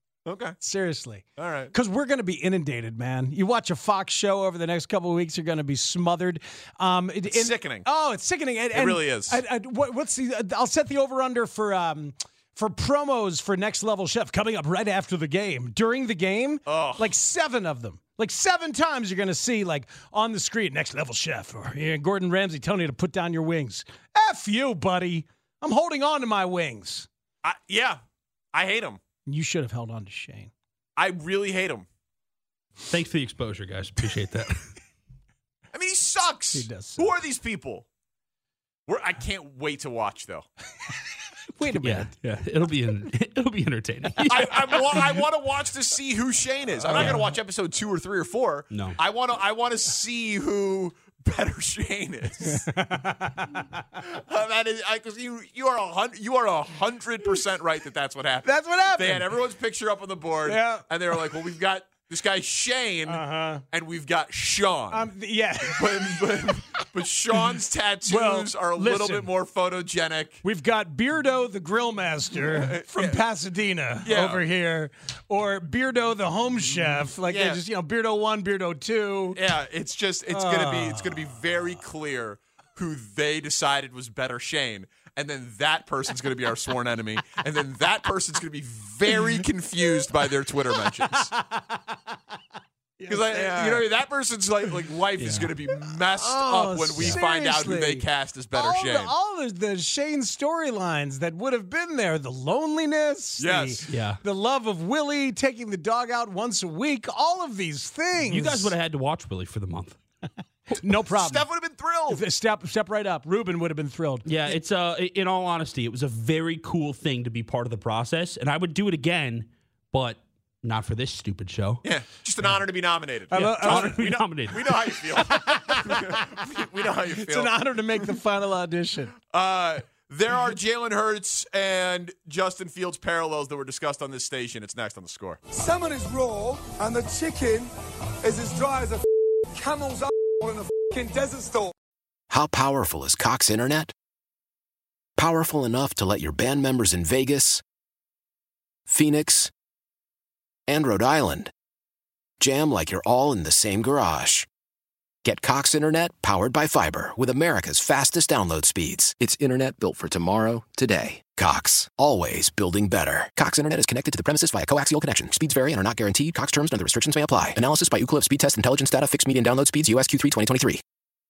Okay. Seriously. All right. Because we're going to be inundated, man. You watch a Fox show over the next couple of weeks, you're going to be smothered. Um, it- and- sickening. Oh, it's sickening. And, it really is. I, I- what, what's the? uh, I'll set the over under for um, for promos for Next Level Chef coming up right after the game. During the game, like seven of them. Like seven times you're going to see like on the screen, Next Level Chef or yeah, Gordon Ramsay telling you to put down your wings. F you, buddy. I'm holding on to my wings. I, yeah. I hate him. You should have held on to Shane. I really hate him. Thanks for the exposure, guys. Appreciate that. I mean, he sucks. He does Who are these people? We're, I can't wait to watch though. Wait a minute. yeah, yeah. It'll be en- it'll be entertaining. I, I, want, I want to watch to see who Shane is. I'm not going to watch episode two or three or four. No. I want to. I want to see who better Shane is. Uh, that is because you you are a hundred you are a hundred percent right that that's what happened. That's what happened. They had everyone's picture up on the board. Yeah. Uh-huh. And they were like, well, we've got this guy Shane, and we've got Sean. Um, th- yeah. but, but, but Sean's tattoos Well, are a little listen. bit more photogenic. We've got Beardo the Grill Master uh, from Pasadena Yeah. Mm-hmm. over here, or Beardo the Home Chef. Like Yeah. they just you know Beardo one, Beardo two. Yeah, it's just it's gonna be it's gonna be very Ah. clear who they decided was better Shane, and then that person's gonna be our sworn enemy, and then that person's gonna be very confused by their Twitter mentions. Because you know that person's like like life is gonna be messed Oh, up when we find out who seriously. they cast as better all Shane. The, all the, the Shane storylines that would have been there, the loneliness, the- Yes. the, Yeah. love of Willie, taking the dog out once a week, all of these things. you guys would have had to watch Willie for the month. no problem. Steph would have been thrilled. step step right up. Ruben would have been thrilled. Yeah, it's uh i- in all honesty, it was a very cool thing to be part of the process, and I would do it again, but not for this stupid show. Yeah, just an honor to be nominated. I love- It's an honor to be We know, nominated. we know how you feel. We- we know how you feel. It's an honor to make the final audition. Uh, there are Jalen Hurts and Justin Fields parallels that were discussed on this station. It's next on the score. Salmon is raw, and the chicken is as dry as a camel's a- in a fucking desert store. How powerful is Cox Internet? Powerful enough to let your band members in Vegas, Phoenix, and Rhode Island jam like you're all in the same garage. Get Cox Internet powered by fiber with America's fastest download speeds. It's internet built for tomorrow, today. Cox, always building better. Cox Internet is connected to the premises via coaxial connection. Speeds vary and are not guaranteed. Cox terms and other restrictions may apply. Analysis by Ookla Speed Test Intelligence Data. Fixed median download speeds. USQ3 2023.